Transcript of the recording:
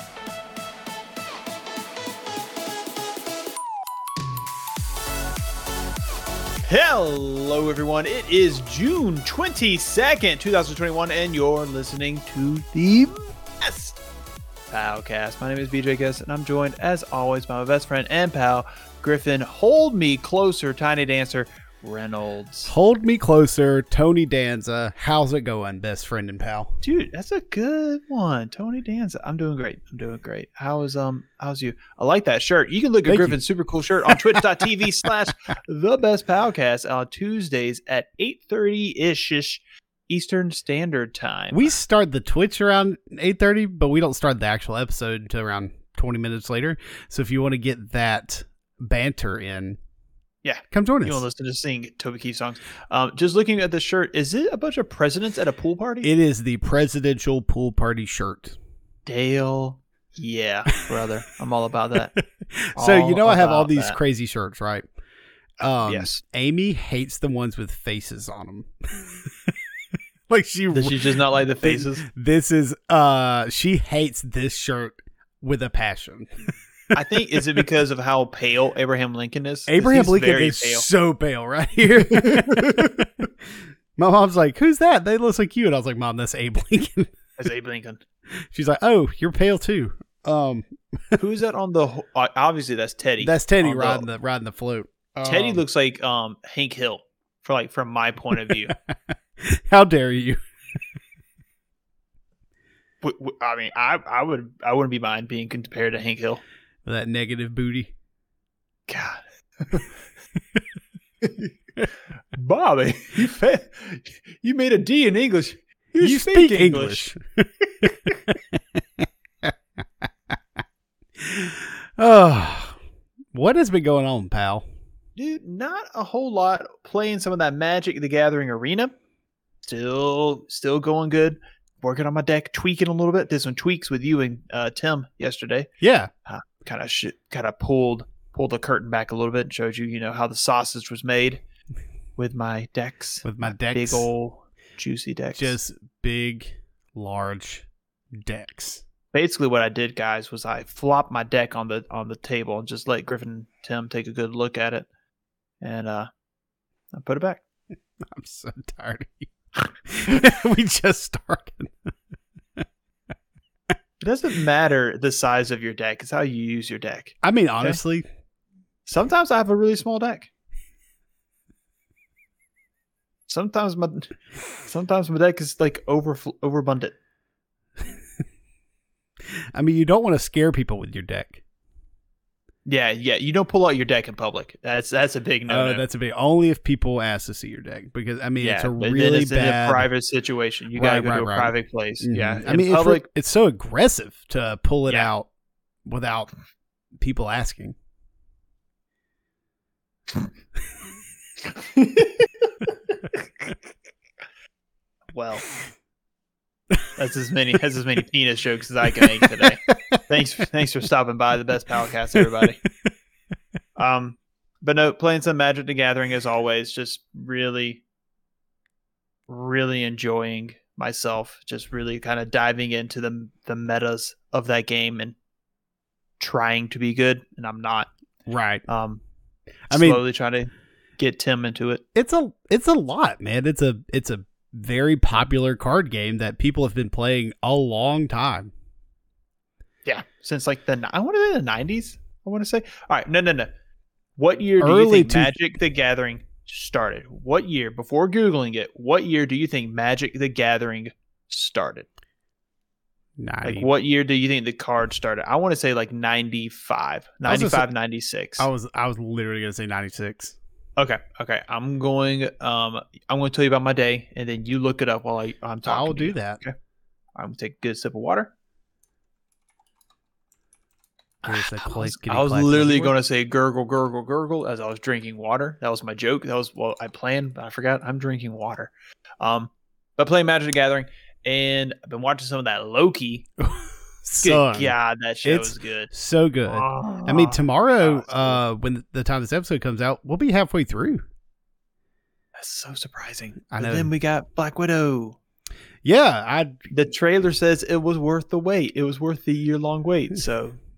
Hello, everyone. It is June 22nd, 2021, and you're listening to the best Powcast. My name is BJ Guest, and I'm joined, as always, by my best friend and pal, Griffin. Hold me closer, Tiny Dancer Reynolds. Hold me closer, Tony Danza. How's it going, best friend and pal? Dude, that's a good one. Tony Danza. I'm doing great. I'm doing great. How is um how's you? I like that shirt. You can look at Thank you. Griffin's super cool shirt on twitch.tv slash the best Powcast on Tuesdays at 8:30 ish Eastern Standard Time. We start the Twitch around eight thirty, but we don't start the actual episode until around twenty minutes later. So if you want to get that banter in, Yeah. come join You want to us. listen to sing Toby Keith songs? Um, just looking at the shirt, is it a bunch of presidents at a pool party? It is the presidential pool party shirt. Dale, yeah, brother, I'm all about that. so you All know I have all about these that. crazy shirts, right? Um, yes. Amy hates the ones with faces on them. like she Does she just not like the They- faces? This is uh she hates this shirt with a passion. I think is it because of how pale Abraham Lincoln is? 'Cause Abraham he's Lincoln very is pale. so pale right here. My mom's like, "Who's that? They look so cute." I was like, "Mom, that's Abe Lincoln." That's Abe Lincoln. She's like, "Oh, you're pale too." Um, Who's that on the? ho- uh, Obviously, that's Teddy. that's Teddy on the- riding the, riding the float. Teddy Um, looks like um Hank Hill for like from my point of view. How dare you? W- w- I mean, I I would I wouldn't be mind being compared to Hank Hill. That negative booty. God. Bobby, you fa- you made a D in English. You, speak, English. oh, what has been going on, pal? Dude, not a whole lot playing some of that Magic the Gathering arena. Still still going good. Working on my deck, tweaking a little bit. Did some tweaks with you and uh, Tim yesterday. Yeah, Kind of sh- kind of pulled pulled the curtain back a little bit and showed you, you know, how the sausage was made with my decks. with my decks, Big old juicy decks. just big, large decks. basically what I did, guys, was I flopped my deck on the on the table and just let Griffin and Tim take a good look at it, and uh, I put it back. I'm so tired of you. we just started. It doesn't matter the size of your deck; it's how you use your deck. I mean, honestly, Sometimes I have a really small deck. Sometimes my sometimes my deck is like over overabundant. I mean, you don't want to scare people with your deck. Yeah, yeah. You don't pull out your deck in public. That's that's a big no. Oh, that's a big. Only if people ask to see your deck, because I mean, it's a but then really it's bad. in a private situation. You gotta Right, go right, to a right. private place. Mhm. Yeah, I in mean, it's, re- public. it's so aggressive to pull it Yeah. out without people asking. Well, that's as many that's as many penis jokes as I can make today. thanks, thanks for stopping by the best podcast, everybody. Um, but no, playing some Magic the Gathering as always. Just really, really enjoying myself. Just really kind of diving into the the metas of that game and trying to be good, and I'm not. Right. Um, I mean- slowly trying to get Tim into it. It's a it's a lot, man. It's a it's a very popular card game that people have been playing a long time. Yeah, since like the ni- I want to say the nineties. I want to say all right. No, no, no. What year do you Early think two- Magic the Gathering started? What year? Before googling it, what year do you think Magic the Gathering started? Ninety. Like what year do you think the card started? I want to say like 95, was gonna say- 95, 96. I was I was literally gonna say ninety six. Okay, okay. I'm going. Um, I'm going to tell you about my day, and then you look it up while I, I'm talking. I'll to do you. that. I'm gonna take a good sip of water. There's that I was, clickety I was clack literally keyboard. going to say gurgle, gurgle, gurgle as I was drinking water. That was my joke. That was well, I planned, but I forgot. I'm drinking water. Um, but playing Magic the Gathering, and I've been watching some of that Loki. Good Son, God, that show it's is good. so good. I mean, Ah, tomorrow, God, it's good. uh, when the time this episode comes out, we'll be halfway through. That's so surprising. I But know. then we got Black Widow. Yeah, I The trailer says it was worth the wait. It was worth the year long wait. So